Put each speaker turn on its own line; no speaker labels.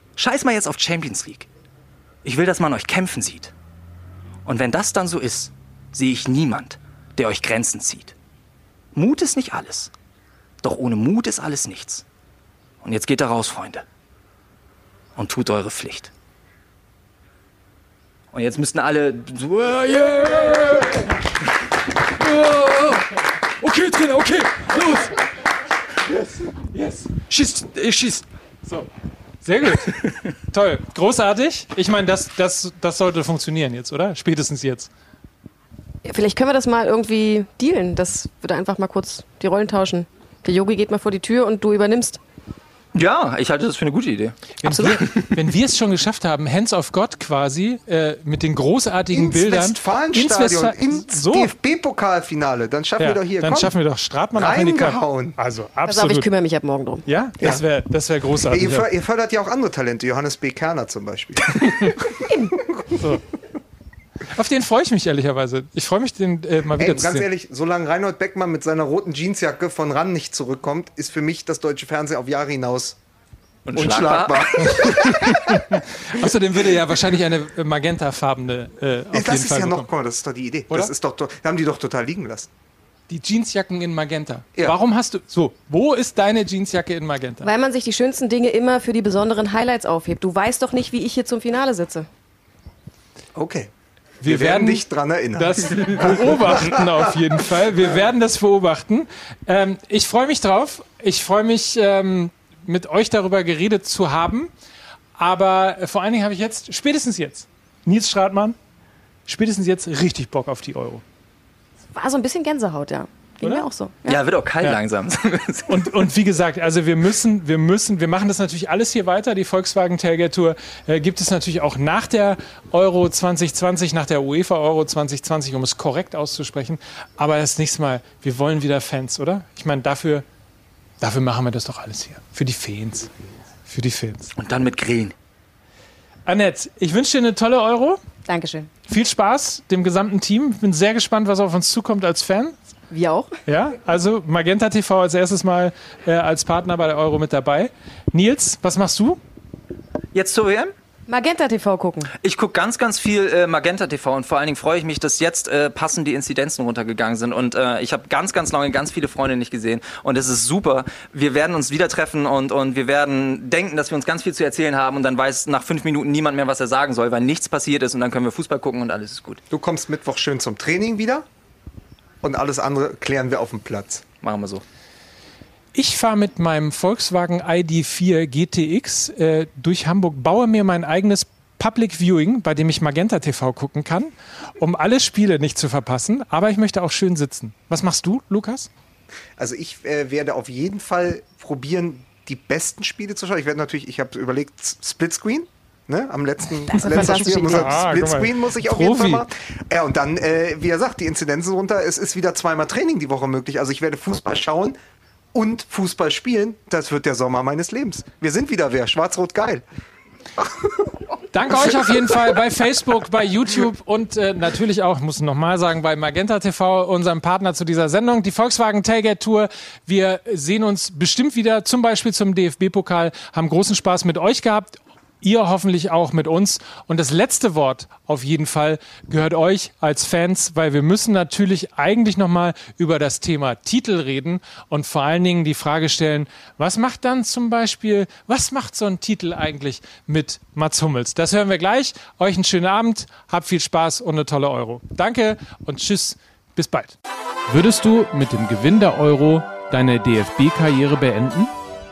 Scheiß mal jetzt auf Champions League. Ich will, dass man euch kämpfen sieht. Und wenn das dann so ist, sehe ich niemand, der euch Grenzen zieht. Mut ist nicht alles. Doch ohne Mut ist alles nichts. Und jetzt geht da raus, Freunde. Und tut eure Pflicht. Und jetzt müssten alle "Ah, yeah! Ah, Okay, Trainer, okay, los!
Yes, yes. Schießt, äh, schießt. So. Sehr gut. Toll. Großartig. Ich meine, das, das, das sollte funktionieren jetzt, oder? Spätestens jetzt.
Ja, vielleicht können wir das mal irgendwie dealen, dass wir da einfach mal kurz die Rollen tauschen. Der Yogi geht mal vor die Tür und du übernimmst.
Ja, ich halte das für eine gute Idee.
Wenn wir, wenn wir es schon geschafft haben, Hands of God quasi, äh, mit den großartigen
Ins
Bildern.
Westfalenstadion,
Westfalen-
ins
so.
DFB-Pokalfinale. Dann schaffen
Ja,
wir doch hier.
dann
komm,
schaffen wir doch Stratmann auch in die Kap-
Reingehauen.
Also
Pass auf, ich
absolut.
kümmere mich ab morgen drum.
ja, das wäre das wär
Ja,
großartig.
ihr, ihr fördert ja auch andere Talente, Johannes B. Kerner zum Beispiel.
Auf den freue ich mich ehrlicherweise. Ich freue mich, den äh, mal wieder
Ey,
zu
ganz
sehen.
ehrlich, solange Reinhold Beckmann mit seiner roten Jeansjacke von ran nicht zurückkommt, ist für mich das deutsche Fernsehen auf Jahre hinaus unschlagbar.
Außerdem würde ja wahrscheinlich eine äh, magentafarbene äh, auf
das
jeden
ist
Fall
ja noch, guck mal, das ist doch die Idee.
Oder?
Das ist doch, to- haben die doch total liegen lassen.
Die Jeansjacken in Magenta.
Ja.
Warum hast du. So, wo ist deine Jeansjacke in Magenta?
Weil man sich die schönsten Dinge immer für die besonderen Highlights aufhebt. Du weißt doch nicht, wie ich hier zum Finale sitze.
Okay.
Wir,
werden dich dran erinnern.
das beobachten auf jeden Fall. Wir werden das beobachten. Ähm, ich freue mich drauf. Ich freue mich, ähm, mit euch darüber geredet zu haben. Aber vor allen Dingen habe ich jetzt, spätestens jetzt, Nils Stratmann, spätestens jetzt richtig Bock auf die Euro.
War so ein bisschen Gänsehaut, ja. Ging
Oder?
mir auch so.
Ja, wird auch kalt
Ja.
langsam.
Und, und wie gesagt, also wir müssen, wir müssen, wir machen das natürlich alles hier weiter. Die Volkswagen Tailgate Tour äh, gibt es natürlich auch nach der Euro 2020, nach der UEFA Euro 2020, um es korrekt auszusprechen. Aber das nächste Mal, wir wollen wieder Fans, oder? Ich meine, dafür, dafür machen wir das doch alles hier. Für die Fans. Für die Fans.
Und dann mit Grillen.
Annette, ich wünsche dir eine tolle Euro.
Dankeschön.
Viel Spaß dem gesamten Team. Ich bin sehr gespannt, was auf uns zukommt als Fan.
Wir auch.
Ja, also Magenta TV als erstes Mal äh, als Partner bei der Euro mit dabei. Nils, was machst du?
Jetzt zur WM?
Magenta TV gucken.
Ich gucke ganz, ganz viel äh, Magenta TV und vor allen Dingen freue ich mich, dass jetzt äh, passend die Inzidenzen runtergegangen sind. Und äh, ich habe ganz, ganz lange ganz viele Freunde nicht gesehen. Und es ist super. Wir werden uns wieder treffen und, und wir werden denken, dass wir uns ganz viel zu erzählen haben. Und dann weiß nach fünf Minuten niemand mehr, was er sagen soll, weil nichts passiert ist. Und dann können wir Fußball gucken und alles ist gut.
Du kommst Mittwoch schön zum Training wieder und alles andere klären wir auf dem Platz.
Machen wir so.
Ich fahre mit meinem Volkswagen ID4 GTX äh, durch Hamburg, baue mir mein eigenes Public Viewing, bei dem ich Magenta TV gucken kann, um alle Spiele nicht zu verpassen. Aber ich möchte auch schön sitzen. Was machst du, Lukas?
Also ich äh, werde auf jeden Fall probieren, die besten Spiele zu schauen. Ich werde natürlich, ich habe überlegt, Splitscreen. Ne, am letzten,
Das
letzten Spiel muss er,
Ah, guck mal.
Splitscreen muss ich auf jeden
Profi.
Fall machen. Ja, und dann, äh, wie er sagt, die Inzidenzen runter. Es ist wieder zweimal Training die Woche möglich. Also ich werde Fußball schauen und Fußball spielen. Das wird der Sommer meines Lebens. Wir sind wieder wer. Schwarz-Rot geil.
Danke euch auf jeden Fall bei Facebook, bei YouTube und äh, natürlich auch, muss ich nochmal sagen, bei Magenta TV, unserem Partner zu dieser Sendung, die Volkswagen Tailgate Tour. Wir sehen uns bestimmt wieder, zum Beispiel zum DFB-Pokal, haben großen Spaß mit euch gehabt. Ihr hoffentlich auch mit uns. Und das letzte Wort auf jeden Fall gehört euch als Fans, weil wir müssen natürlich eigentlich nochmal über das Thema Titel reden und vor allen Dingen die Frage stellen, was macht dann zum Beispiel, was macht so ein Titel eigentlich mit Mats Hummels? Das hören wir gleich. Euch einen schönen Abend, habt viel Spaß und eine tolle Euro. Danke und tschüss, bis bald. Würdest du mit dem Gewinn der Euro deine DFB-Karriere beenden?